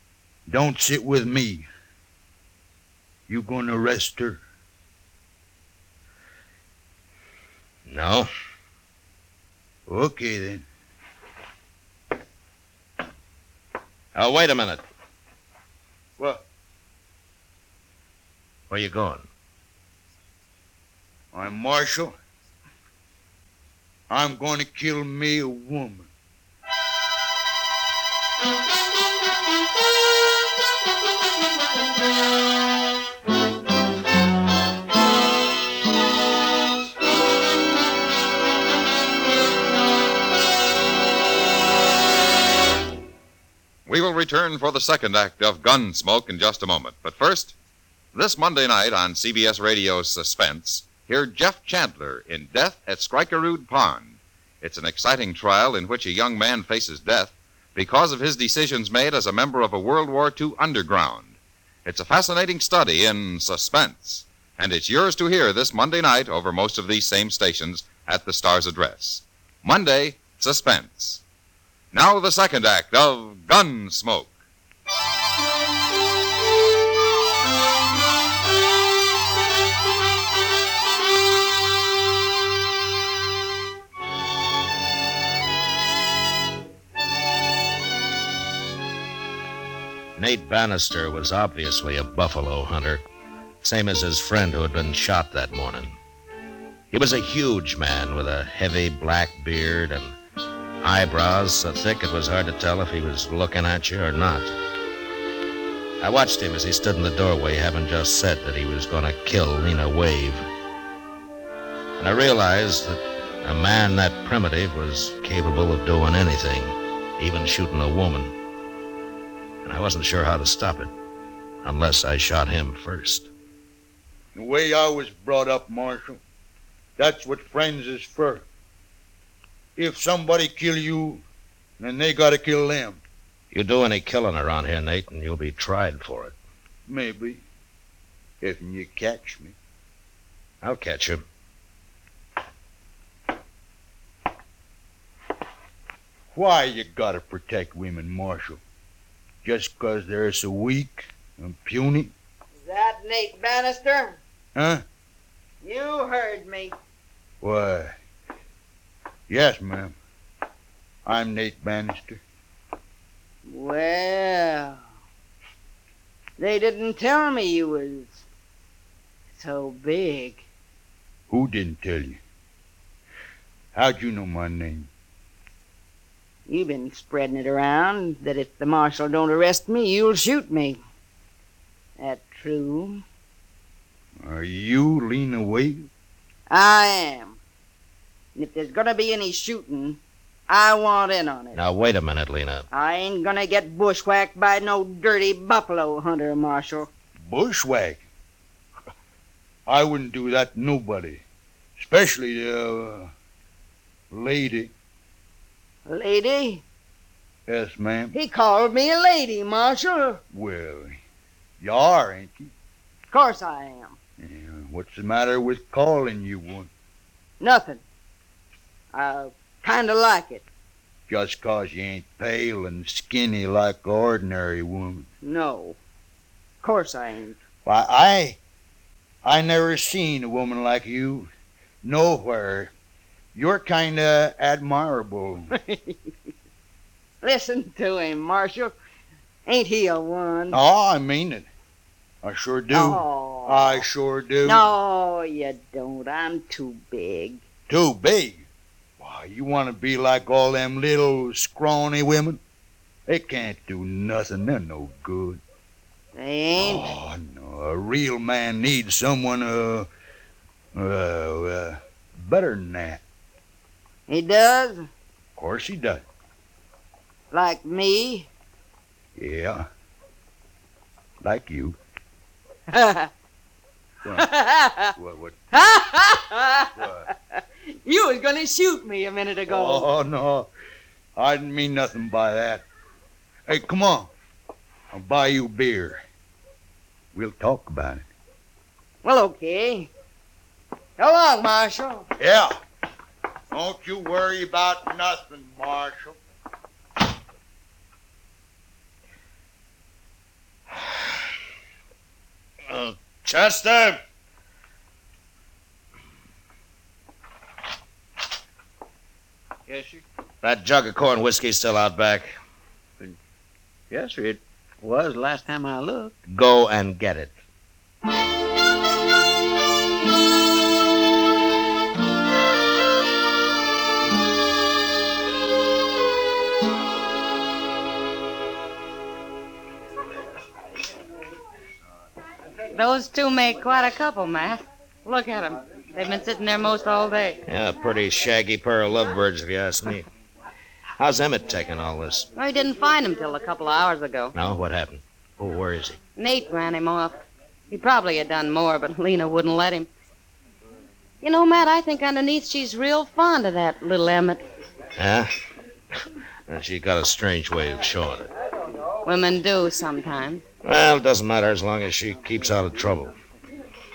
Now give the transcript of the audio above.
Don't sit with me. You going to arrest her? no. Okay, then. Oh, wait a minute. What? Where you going? I'm Marshal. I'm going to kill me a woman. We will return for the second act of Gunsmoke in just a moment. But first, this Monday night on CBS Radio's Suspense, hear Jeff Chandler in Death at Skrikerud Pond. It's an exciting trial in which a young man faces death because of his decisions made as a member of a World War II underground. It's a fascinating study in suspense, and it's yours to hear this Monday night over most of these same stations at the Star's address. Monday, Suspense. Now the second act of Gunsmoke. Nate Bannister was obviously a buffalo hunter, same as his friend who had been shot that morning. He was a huge man with a heavy black beard and eyebrows so thick it was hard to tell if he was looking at you or not. I watched him as he stood in the doorway, having just said that he was going to kill Lena Wave. And I realized that a man that primitive was capable of doing anything, even shooting a woman and I wasn't sure how to stop it unless I shot him first. The way I was brought up, Marshal, that's what friends is for. If somebody kill you, and they gotta kill them. You do any killing around here, Nate, and you'll be tried for it. Maybe. If you catch me. I'll catch you. Why you gotta protect women, Marshal? Just 'cause they're so weak and puny? Is that Nate Bannister? Huh? You heard me. Why? Yes, ma'am. I'm Nate Bannister. Well, they didn't tell me you was so big. Who didn't tell you? How'd you know my name? You've been spreading it around that if the marshal don't arrest me, you'll shoot me. That true? Are you Lena Wade? I am. And if there's gonna be any shooting, I want in on it. Now, wait a minute, Lena. I ain't gonna get bushwhacked by no dirty buffalo hunter, Marshal. Bushwhack? I wouldn't do that to nobody. Especially the uh, lady. Lady? Yes, ma'am. He called me a lady, Marshal. Well, you are, ain't you? Of course I am. Yeah, What's the matter with calling you one? Nothing. I kinda like it. Just 'cause you ain't pale and skinny like a ordinary woman. No. Of course I ain't. Why, I, I never seen a woman like you, nowhere. You're kinda admirable. Listen to him, Marshal. Ain't he a one? oh, I mean it. I sure do. Oh. I sure do. No, you don't. I'm too big. Too big. Why, you wanna be like all them little scrawny women? They can't do nothing. They're no good. They ain't. Oh no, a real man needs someone uh, uh, uh better than that. He does, Of course he does. like me. Yeah. Like you. What? uh, What? what? you was gonna shoot me a minute ago. Oh no, I didn't mean nothing by that. Hey, come on. I'll buy you a beer. We'll talk about it. Well, okay. Go along, Marshal. Yeah. Don't you worry about nothing, Marshal. Chester! Yes, sir. That jug of corn whiskey's still out back. Yes, sir. It was last time I looked. Go and get it. Those two make quite a couple, Matt. Look at 'em. They've been sitting there most all day. Yeah, pretty shaggy pair of lovebirds, if you ask me. How's Emmett taking all this? Well, he didn't find him till a couple of hours ago. No, what happened? Oh, where is he? Nate ran him off. He probably had done more, but Lena wouldn't let him. You know, Matt, I think underneath she's real fond of that little Emmett. Huh? Well, She's got a strange way of showing it. Women do sometimes. Well, it doesn't matter as long as she keeps out of trouble.